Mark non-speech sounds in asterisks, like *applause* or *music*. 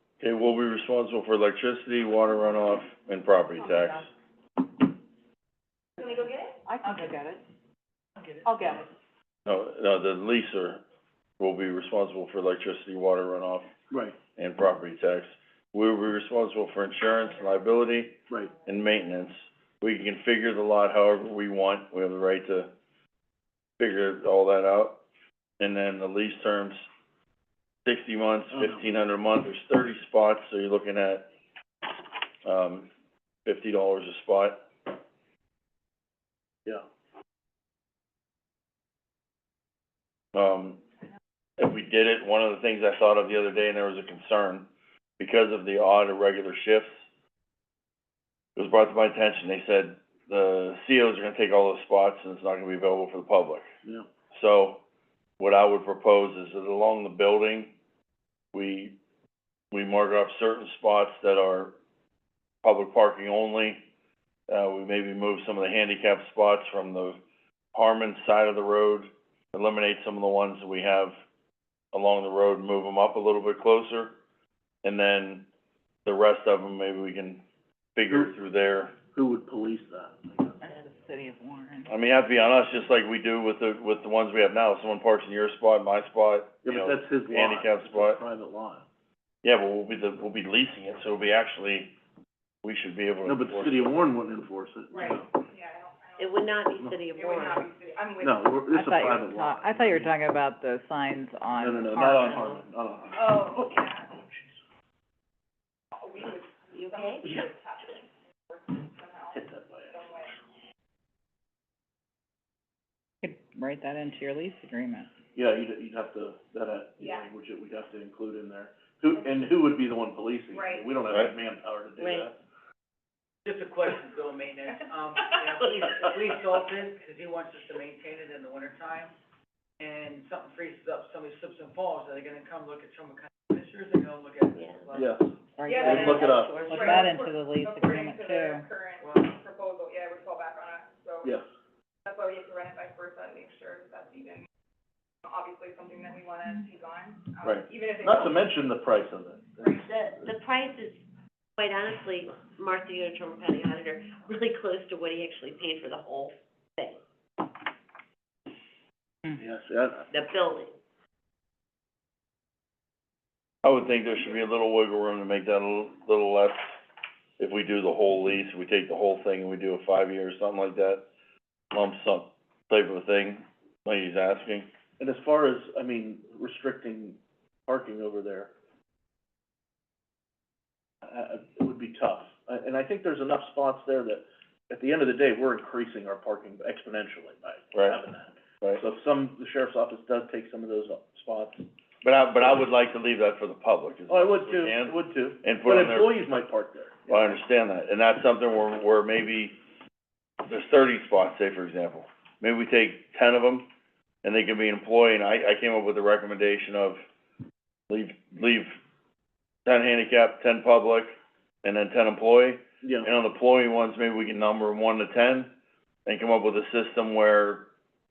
Okay, we'll be responsible for electricity, water runoff, and property tax. Can we go get it? I can go get it. I'll get it. I'll get it. No, no, the leaser will be responsible for electricity, water runoff, Right, and property tax. We'll be responsible for insurance, liability, right. and maintenance. We can configure the lot however we want, we have the right to figure all that out. And then the lease terms, sixty months, Oh, no. fifteen hundred a month, there's thirty spots, so you're looking at, um, fifty dollars a spot. Yeah. Um, if we did it, one of the things I thought of the other day, and there was a concern, because of the odd irregular shifts, it was brought to my attention, they said, the COs are gonna take all those spots, and it's not gonna be available for the public. Yeah, So, what I would propose is that along the building, we, we mark off certain spots that are public parking only. Uh, we maybe move some of the handicap spots from the Harmon side of the road, eliminate some of the ones that we have along the road, move them up a little bit closer. And then the rest of them, maybe we can figure through there. who would police that? I guess? The city of Warren. I mean, that'd be on us, just like we do with the, with the ones we have now. If Someone parks in your spot, my spot, Yeah, you but know. that's his lot. handicap It's a spot. Private lot. Yeah, but we'll be the, we'll be leasing it, so it'll be actually, we should be able to No, but the enforce city of Warren wouldn't enforce it. Right, yeah, I don't, I It don't, would not be City of it would Warren. not be, fit. I'm with. No, we're- it's a private lot. I thought you were talking about the signs on No, no, Harmon. no, not on Harmon, not on Harmon. Oh, yeah. We would, You someone okay? would touch it, somehow, Hit that by accident. some way. You could write that into your lease agreement. Yeah, you'd, you'd have to, that, uh, you Yeah. know, which we'd have to include in there. Who, and who would be the one policing? it? Right. We don't have the Right. manpower to do Right. that. Just a question, Bill, *laughs* maintenance, um, you know, we, we sold this, cause he wants us to maintain it in the wintertime, and something freezes up, somebody slips and falls, are they gonna come look at Trumbull County Commissioners, or they gonna look at this? Yeah. Well, Yeah, Or Yeah, but you look could it up. Put Right. that into the lease agreement too. According to the current Wow. proposal, yeah, it would fall back on us, so. yeah. That's why we have to run it by first, and make sure that that's even, obviously, something that we wanna take on. um, Right. Even if it's. Not to mention the price of it. The, the price is, quite honestly, Martha, you're a Trumbull County auditor, really close to what he actually paid for the whole thing, Hmm. Yes, yeah, the building. I would think there should be a little wiggle room to make that a little, little less, if we do the whole lease, we take the whole thing and we do a five-year or something like that, lump sum type of thing, like he's asking. And as far as, I mean, restricting parking over there, uh, it would be tough. Uh, And I think there's enough spots there that, at the end of the day, we're increasing our parking exponentially by Right. having that. Right. So if some, the sheriff's office does take some of those up- spots, But I, but I would like to leave that for the public, as oh, I much would as we too, can, I would too. And put But on there, employees might park there. I understand that, and that's something where, where maybe, there's thirty spots, say for example, maybe we take ten of them, and they can be employee, and I, I came up with a recommendation of leave, leave ten handicap, ten public, and then ten employee, Yeah, and on the employee ones, maybe we can number 'em one to ten, and come up with a system where,